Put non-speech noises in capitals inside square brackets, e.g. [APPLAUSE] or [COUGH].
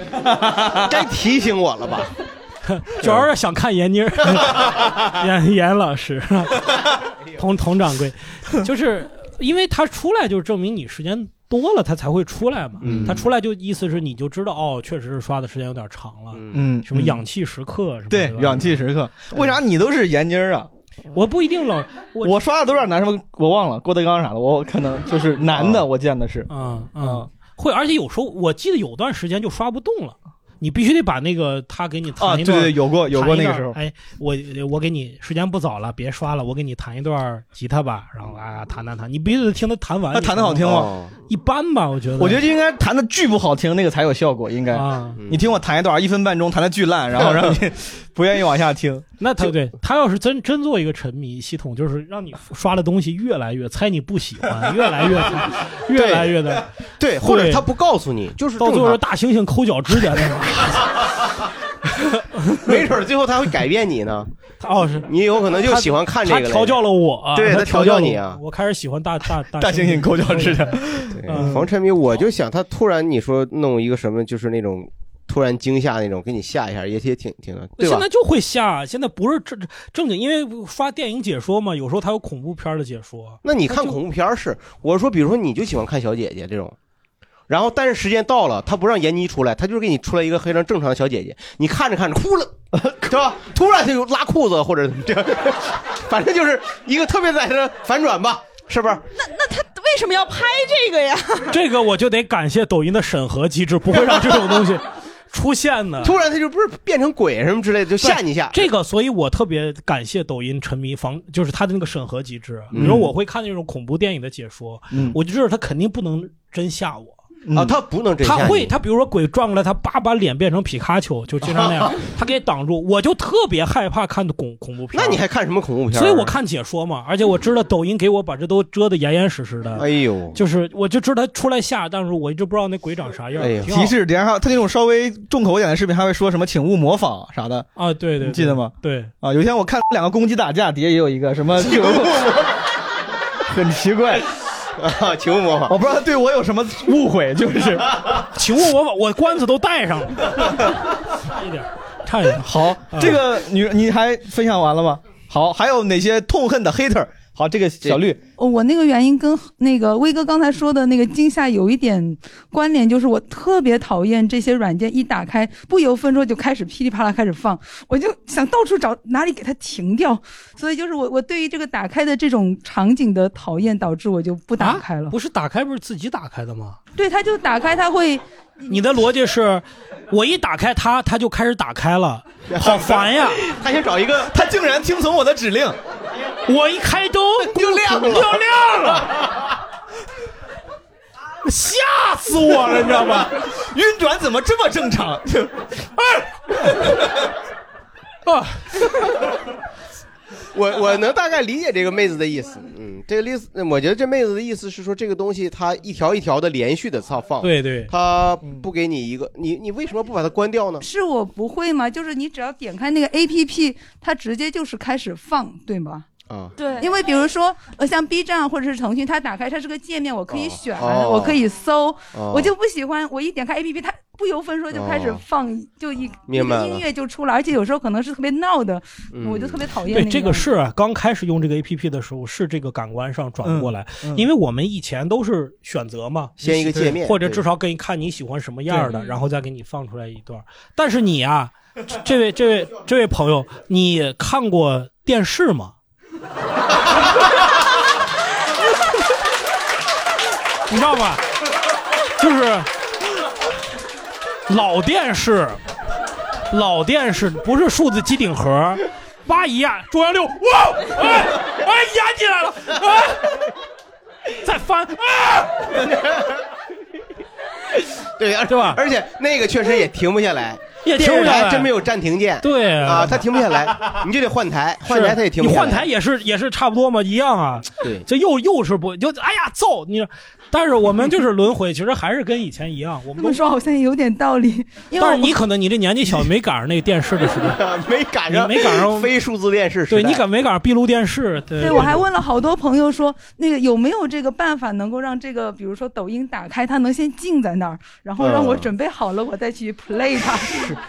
[LAUGHS] 该提醒我了吧？ [LAUGHS] 主要是想看闫妮 [LAUGHS] 儿，闫闫老师，佟佟掌柜，就是因为他出来就证明你时间多了，他才会出来嘛。嗯他出来就意思是你就知道哦，确实是刷的时间有点长了。嗯，什么氧气时刻什么对吧氧气时刻，为啥你都是闫妮儿啊？我不一定老我我刷的都是男什么，我忘了郭德纲啥的，我可能就是男啊的，我见的是。啊嗯嗯会，而且有时候我记得有段时间就刷不动了，你必须得把那个他给你啊，弹一对段。对，有过有过那个时候，弹一段哎，我我给你时间不早了，别刷了，我给你弹一段吉他吧，然后啊弹弹弹，你必须得听他弹完。那弹的好听吗？哦，一般吧，我觉得。我觉得就应该弹的巨不好听，那个才有效果，应该。啊，嗯你听我弹一段，一分半钟弹的巨烂，然后 [LAUGHS] 让你不愿意往下听。那他对他要是真真做一个沉迷系统，就是让你刷的东西越来越猜你不喜欢，越 [LAUGHS] 来越越来越的，对，或者对他不告诉你，就是到最后正是常大猩猩抠脚指甲那种。 [LAUGHS] 没准儿最后他会改变你呢。哦，是你有可能就喜欢看这他个了。调教了我啊，对他他调教教你了啊我我开始喜欢大大大大猩猩抠脚指甲，对嗯防沉迷，我就想他突然你说弄一个什么，就是那种突然惊吓那种，给你吓一下，也也挺挺的，对现吧在？就会下，现在不是正正经，因为刷电影解说嘛，有时候它有恐怖片的解说，那你看他就恐怖片儿是，我是说，比如说你就喜欢看小姐姐这种，然后但是时间到了，他不让闫妮出来，他就是给你出来一个非常正常的小姐姐，你看着看着 [LAUGHS] 哭了，对吧？突然他就拉裤子或者怎么着， [LAUGHS] 反正就是一个特别在的反转吧，是不是？ [LAUGHS] 为什么要拍这个呀？ [LAUGHS] 这个我就得感谢抖音的审核机制，不会让这种东 [LAUGHS] 西出现的。突然他就不是变成鬼什么之类的，就吓你一下。这个，所以我特别感谢抖音沉迷防，就是它的那个审核机制。比嗯如我会看那种恐怖电影的解说，嗯我就知道它肯定不能真吓我。啊，他不能真吓他你会，他比如说鬼转过来，他叭把脸变成皮卡丘，就经常那 [LAUGHS] 样，他给挡住。我就特别害怕看恐恐怖片。那你还看什么恐怖片儿？所以我看解说嘛，而且我知道抖音给我把这都遮得严严实实的，哎呦，就是我就知道他出来吓，但是我一直不知道那鬼长啥样。哎呀挺好提示，然后他那种稍微重口一点的视频还会说什么“请勿模仿”啥的，啊，对对，你记得吗？吗？对，啊，有一天我看两个公鸡打架，底下也有一个什 [LAUGHS] 么请勿模仿，很奇 [LAUGHS] 怪，啊，请勿模仿。我不知道他对我有什么误会，就是 [LAUGHS] 请勿我把我官司都戴上了，差一点，差一点。嗯好， [LAUGHS] 这个女你还分享完了吗？好，还有哪些痛恨的 hater？好，这个小绿，哦我那个原因跟那个威哥刚才说的那个惊吓有一点关联，就是我特别讨厌这些软件一打开，不由分说就开始噼里啪啦开始放，我就想到处找哪里给它停掉。所以就是我我对于这个打开的这种场景的讨厌，导致我就不打开了。啊不是打开不是自己打开的吗？对，它就打开，它会你的逻辑是，我一打开它，它就开始打开了，好烦呀！ [LAUGHS] 他想找一个他竟然听从我的指令，我一开 [LAUGHS] 灯就亮就了，亮了， [LAUGHS] 吓死我了，你知道吗？ [LAUGHS] 晕转怎么这么正常？啊， [LAUGHS] 我我能大概理解这个妹子的意思，嗯，这个意思，我觉得这妹子的意思是说，这个东西它一条一条的连续的放放，对对它不给你一个，你你为什么不把它关掉呢？是我不会吗？就是你只要点开那个 A P P，它直接就是开始放，对吗？啊，对，因为比如说，呃，像 B 站或者是腾讯，它打开它是个界面，我可以选，哦我可以搜，哦我就不喜欢，我一点开 APP，它不由分说就开始哦放，就一一明白个了音乐就出来，而且有时候可能是特别闹的，嗯我就特别讨厌那 [LAUGHS] 对，样。这个是啊刚开始用这个 A P P 的时候，是这个感官上转不过来，嗯嗯因为我们以前都是选择嘛，先一个界面或者对至少给你看你喜欢什么样的，对然后再给你放出来一段。但是你啊，这这位这位这位朋友，你看过电视吗？ [LAUGHS] 你知道吗？就是老电视，老电视不是数字机顶盒，哇一压中央六，哇，哎哎压进来了，哎，再翻，啊， [LAUGHS] 对，而对吧？而且那个确实也停不下来，也停电视不下来台真没有暂停键，对啊，它停不 [LAUGHS] 下来，你就得换台，换台它也停不你下来，换台也是也是差不多嘛，一样啊。对，这又又是不就哎呀揍你，但是我们就是轮回，其实还是跟以前一样，我这们么都说好像也有点道理，因为但是我你可能你这年纪小，没赶上那个电视的时代， [LAUGHS] [LAUGHS] 没赶上，没赶上 [LAUGHS] 非数字电视时对代你赶没赶上闭路电视？对 [LAUGHS] 对，我还问了好多朋友说，那个有没有这个办法能够让这个，比如说抖音打开，它能先静在那儿，然后让我嗯准备好了，我再去 play 它。